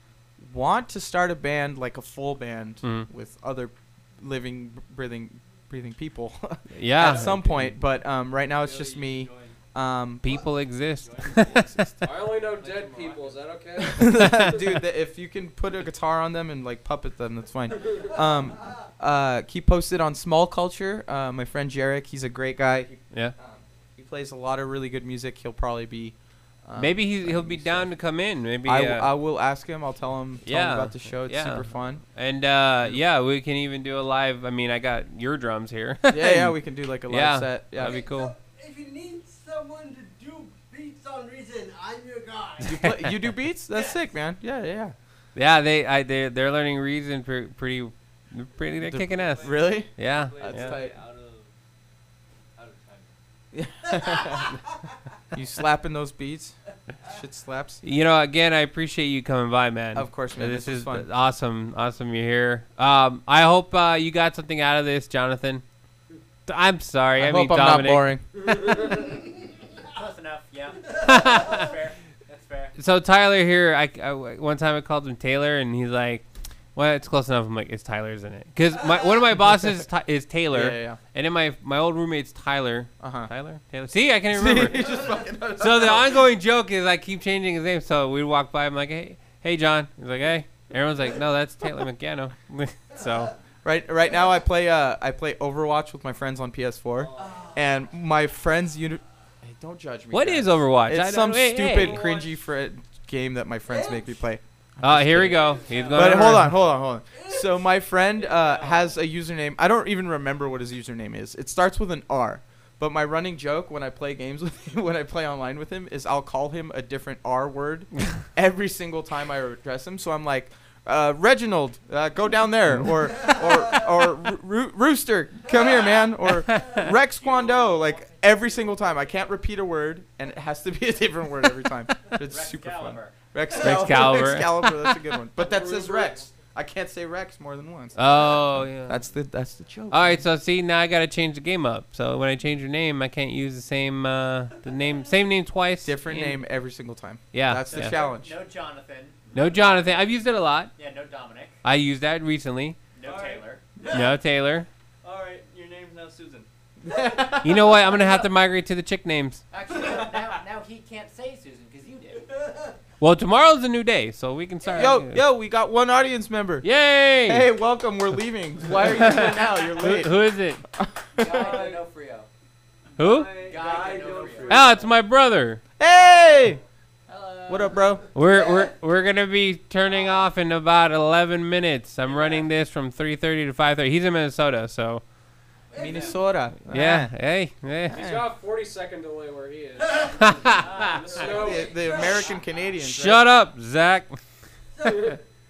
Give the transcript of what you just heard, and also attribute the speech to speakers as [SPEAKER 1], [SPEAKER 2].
[SPEAKER 1] want to start a band, like a full band,
[SPEAKER 2] Mhm.
[SPEAKER 1] with other living, breathing, breathing people.
[SPEAKER 2] Yeah.
[SPEAKER 1] At some point, but um, right now it's just me. Um,
[SPEAKER 2] People exist.
[SPEAKER 3] I only know dead people. Is that okay?
[SPEAKER 1] dude that if you can put a guitar on them and like puppet them that's fine um uh keep posted on small culture uh my friend jarek he's a great guy he,
[SPEAKER 2] Yeah.
[SPEAKER 1] um, he plays a lot of really good music he'll probably be um,
[SPEAKER 2] Maybe he, he'll
[SPEAKER 1] playing
[SPEAKER 2] be
[SPEAKER 1] new
[SPEAKER 2] down to
[SPEAKER 1] stuff.
[SPEAKER 2] come in. Maybe.
[SPEAKER 1] I,
[SPEAKER 2] uh,
[SPEAKER 1] w- I will ask him i'll tell him, tell
[SPEAKER 2] Yeah,
[SPEAKER 1] him about the show it's
[SPEAKER 2] yeah.
[SPEAKER 1] super fun
[SPEAKER 2] and uh, yeah, we can even do a live. I mean, I got your drums here.
[SPEAKER 1] yeah yeah we can do like a live
[SPEAKER 2] Yeah,
[SPEAKER 1] set yeah
[SPEAKER 2] that'd be cool.
[SPEAKER 4] If you need someone to do beats on reason, I'm your guy.
[SPEAKER 1] you, play, you do beats that's sick man yeah yeah, yeah
[SPEAKER 2] Yeah, they I they they're learning reason pre- pretty pretty they're
[SPEAKER 1] The-
[SPEAKER 2] kicking ass.
[SPEAKER 1] really
[SPEAKER 2] Yeah.
[SPEAKER 1] That's
[SPEAKER 2] yeah.
[SPEAKER 1] tight.
[SPEAKER 5] Out of, out of time.
[SPEAKER 1] you slapping those beats shit slaps
[SPEAKER 2] You know, again, I appreciate you coming by, man.
[SPEAKER 1] Of course, man.
[SPEAKER 2] This,
[SPEAKER 1] This was
[SPEAKER 2] is
[SPEAKER 1] fun.
[SPEAKER 2] awesome. Awesome you're here. Um, I hope uh, you got something out of this, Jonathan. D- I'm sorry. I,
[SPEAKER 1] i
[SPEAKER 2] mean,
[SPEAKER 1] hope i'm
[SPEAKER 2] Dominic.
[SPEAKER 1] not boring
[SPEAKER 6] Close enough. Yeah. That's fair. That's fair.
[SPEAKER 2] So Tyler here, I, I- one time I called him Taylor, and he's like, "Well, it's close enough." I'm like, "It's Tyler's in it," because my one of my bosses is, Ty- is Taylor,
[SPEAKER 1] yeah yeah, yeah.
[SPEAKER 2] and then my my old roommate's Tyler.
[SPEAKER 1] uh-huh
[SPEAKER 2] Tyler, Taylor. See, I can remember.
[SPEAKER 1] You just fucking-
[SPEAKER 2] so the ongoing joke is I keep changing his name. So we walk by, I'm like, hey, hey, John. He's like, hey. Everyone's like, no, that's Taylor McGanno. so
[SPEAKER 1] Right, right now I play uh I play Overwatch with my friends on PS4, and my friends uni- Hey, don't judge me.
[SPEAKER 2] what
[SPEAKER 1] guys.
[SPEAKER 2] is Overwatch? I
[SPEAKER 1] It's
[SPEAKER 2] don't-
[SPEAKER 1] some
[SPEAKER 2] hey,
[SPEAKER 1] stupid
[SPEAKER 2] hey.
[SPEAKER 1] cringy fr- game that my friends make me play.
[SPEAKER 2] Uh, here we go. He's going.
[SPEAKER 1] But
[SPEAKER 2] over.
[SPEAKER 1] hold on, hold on, hold on. So my friend uh, has a username. I don't even remember what his username is. It starts with an R. But my running joke when I play games with him, when I play online with him, is I'll call him a different R word every single time I address him. So I'm like, uh, Reginald, uh, go down there, or or or Roo- Rooster, come here, man, or Rex Kwando. Like every single time, I can't repeat a word, and it has to be a different word every time. It's super fun.
[SPEAKER 6] Excalibur.
[SPEAKER 1] Rex
[SPEAKER 2] Rex
[SPEAKER 1] Calibur.
[SPEAKER 2] Calibur.
[SPEAKER 1] that's a good one. But that says Rex. I can't say Rex more than once.
[SPEAKER 2] Oh yeah.
[SPEAKER 1] That's the that's the joke.
[SPEAKER 2] all right, so see now I gotta change the game up. So when I change your name, I can't use the same uh, the name same name twice.
[SPEAKER 1] Different
[SPEAKER 2] in-
[SPEAKER 1] name every single time.
[SPEAKER 2] Yeah,
[SPEAKER 1] That's the
[SPEAKER 2] yeah.
[SPEAKER 1] challenge.
[SPEAKER 6] No Jonathan.
[SPEAKER 2] No Jonathan. I've used it a lot.
[SPEAKER 6] Yeah. No Dominic.
[SPEAKER 2] I used that recently.
[SPEAKER 6] No Taylor.
[SPEAKER 2] No Taylor.
[SPEAKER 5] All right, your name's now Susan.
[SPEAKER 2] You know what? I'm gonna have to migrate to the chick names.
[SPEAKER 6] Actually, now, now he can't say Susan because you did.
[SPEAKER 2] Well, tomorrow's a new day, so we can start.
[SPEAKER 1] Yo, yo, we got one audience member.
[SPEAKER 2] Yay!
[SPEAKER 1] Hey, welcome. We're leaving. Why are you here now? You're
[SPEAKER 2] Who,
[SPEAKER 1] late.
[SPEAKER 2] who is it?
[SPEAKER 6] Guy D'Onofrio.
[SPEAKER 2] Who?
[SPEAKER 6] Guy D'Onofrio.
[SPEAKER 2] Oh, it's my brother.
[SPEAKER 1] Hey,
[SPEAKER 6] Hello.
[SPEAKER 1] what up, bro?
[SPEAKER 2] We're we're we're gonna be turning off in about 11 minutes. I'm running this from 3:30 to 5:30. He's in Minnesota, so
[SPEAKER 1] Minnesota.
[SPEAKER 5] Ah.
[SPEAKER 2] yeah. Hey, hey.
[SPEAKER 3] He's got a 40 second delay where he is.
[SPEAKER 1] Ah.
[SPEAKER 3] So,
[SPEAKER 1] The, the American Canadians.
[SPEAKER 2] Shut up, Zach.